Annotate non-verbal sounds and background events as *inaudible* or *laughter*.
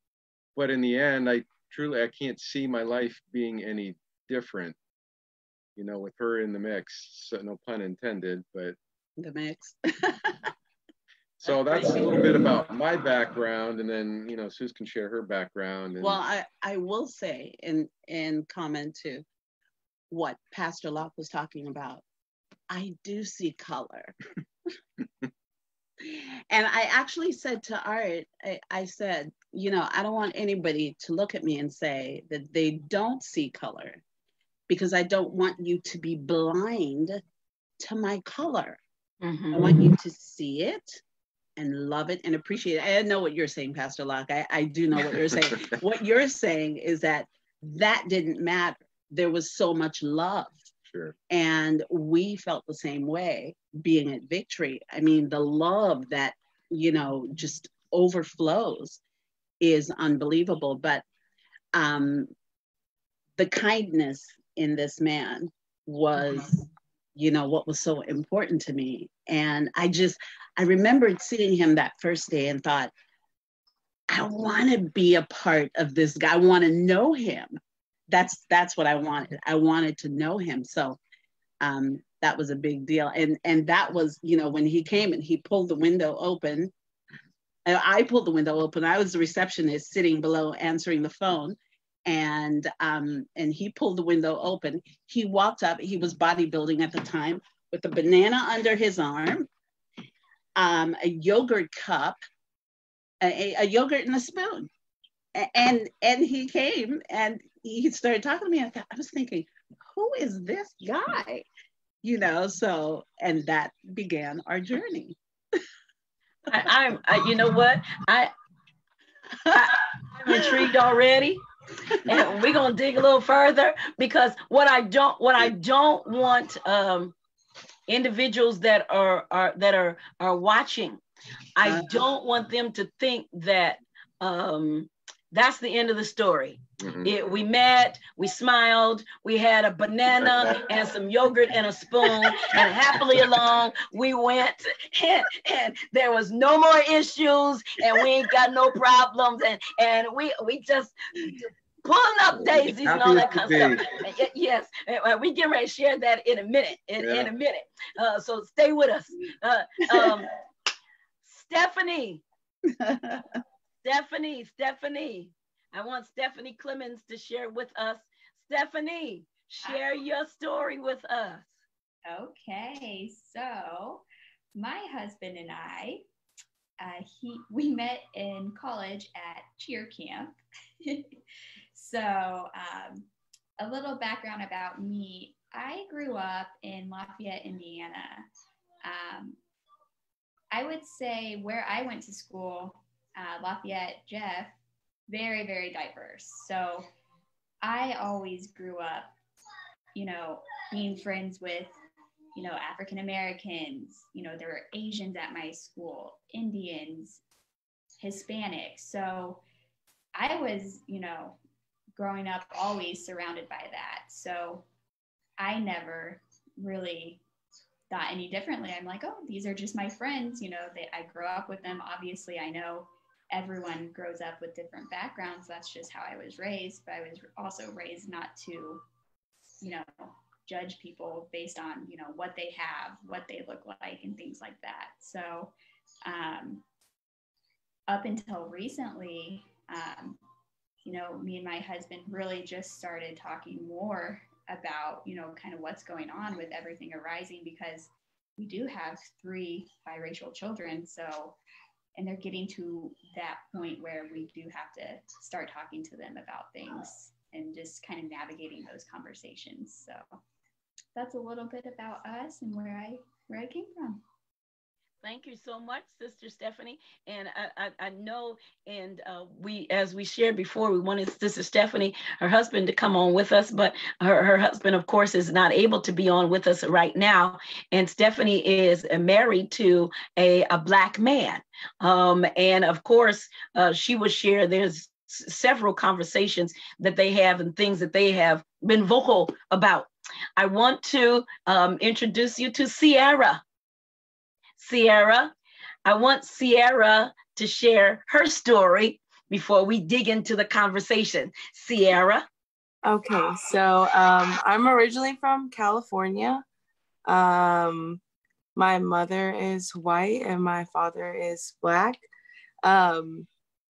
but in the end I truly I can't see my life being any different you know with her in the mix. So no pun intended but the mix *laughs* so that's a little bit about my background, and then you know Suze can share her background. And... Well, I I will say in in comment to what Pastor Locke was talking about, I do see color. *laughs* and I actually said to Art, I, I, said, you know, I don't want anybody to look at me and say that they don't see color because I don't want you to be blind to my color. Mm-hmm. I want you to see it and love it and appreciate it. I know what you're saying, Pastor Locke. I, I do know what you're saying. *laughs* what you're saying is that that didn't matter. There was so much love. Sure. And we felt the same way being at Victory. I mean, the love that, you know, just overflows is unbelievable. But um, the kindness in this man was, mm-hmm. you know, what was so important to me. And I just, I remembered seeing him that first day and thought, I want to be a part of this guy. I want to know him. That's that's what I wanted. I wanted to know him. So um, that was a big deal. And and that was, you know, when he came and he pulled the window open. I pulled the window open. I was the receptionist sitting below answering the phone, and um, and he pulled the window open. He walked up. He was bodybuilding at the time with a banana under his arm um, a yogurt cup, a, a, yogurt and a spoon. And and he came and he started talking to me. I, thought, I was thinking, who is this guy? You know, so and that began our journey. I, am I, you know what? I, I I'm intrigued already and we're gonna dig a little further because what I don't what I don't want um individuals that are, are that are are watching i uh-huh. don't want them to think that um, that's the end of the story mm-hmm. it, we met we smiled we had a banana *laughs* and some yogurt and a spoon and happily along we went and, and there was no more issues and we ain't got no problems and and we we just pulling up daisies and all that kind of stuff. Yes, we get ready to share that in a minute. In, yeah. in a minute. Uh, so stay with us. Uh, um, *laughs* Stephanie. *laughs* Stephanie, Stephanie. I want Stephanie Clemens to share with us. Stephanie, share your story with us. Okay, so my husband and I uh, he we met in college at cheer camp. *laughs* so um, a little background about me: I grew up in Lafayette, Indiana. Um, I would say where I went to school, uh, Lafayette, Jeff, very very diverse. So I always grew up, you know, being friends with you know, African Americans, you know, there were Asians at my school, Indians, Hispanics. So I was, you know, growing up always surrounded by that. So I never really thought any differently. I'm like, oh, these are just my friends. You know, I grew up with them. Obviously, I know everyone grows up with different backgrounds. That's just how I was raised. But I was also raised not to, you know, judge people based on you know what they have what they look like and things like that so um, up until recently um, you know me and my husband really just started talking more about you know kind of what's going on with everything arising because we do have three biracial children so and they're getting to that point where we do have to start talking to them about things and just kind of navigating those conversations so that's a little bit about us and where I where I came from. Thank you so much, Sister Stephanie. And I, I, I know, and uh, we, as we shared before, we wanted Sister Stephanie, her husband, to come on with us, but her, her husband, of course, is not able to be on with us right now. And Stephanie is married to a, a Black man. Um, and of course, uh, she will share, there's several conversations that they have and things that they have been vocal about I want to um, introduce you to Sierra. Sierra, I want Sierra to share her story before we dig into the conversation. Sierra. Okay, so um, I'm originally from California. Um, my mother is white and my father is black. Um,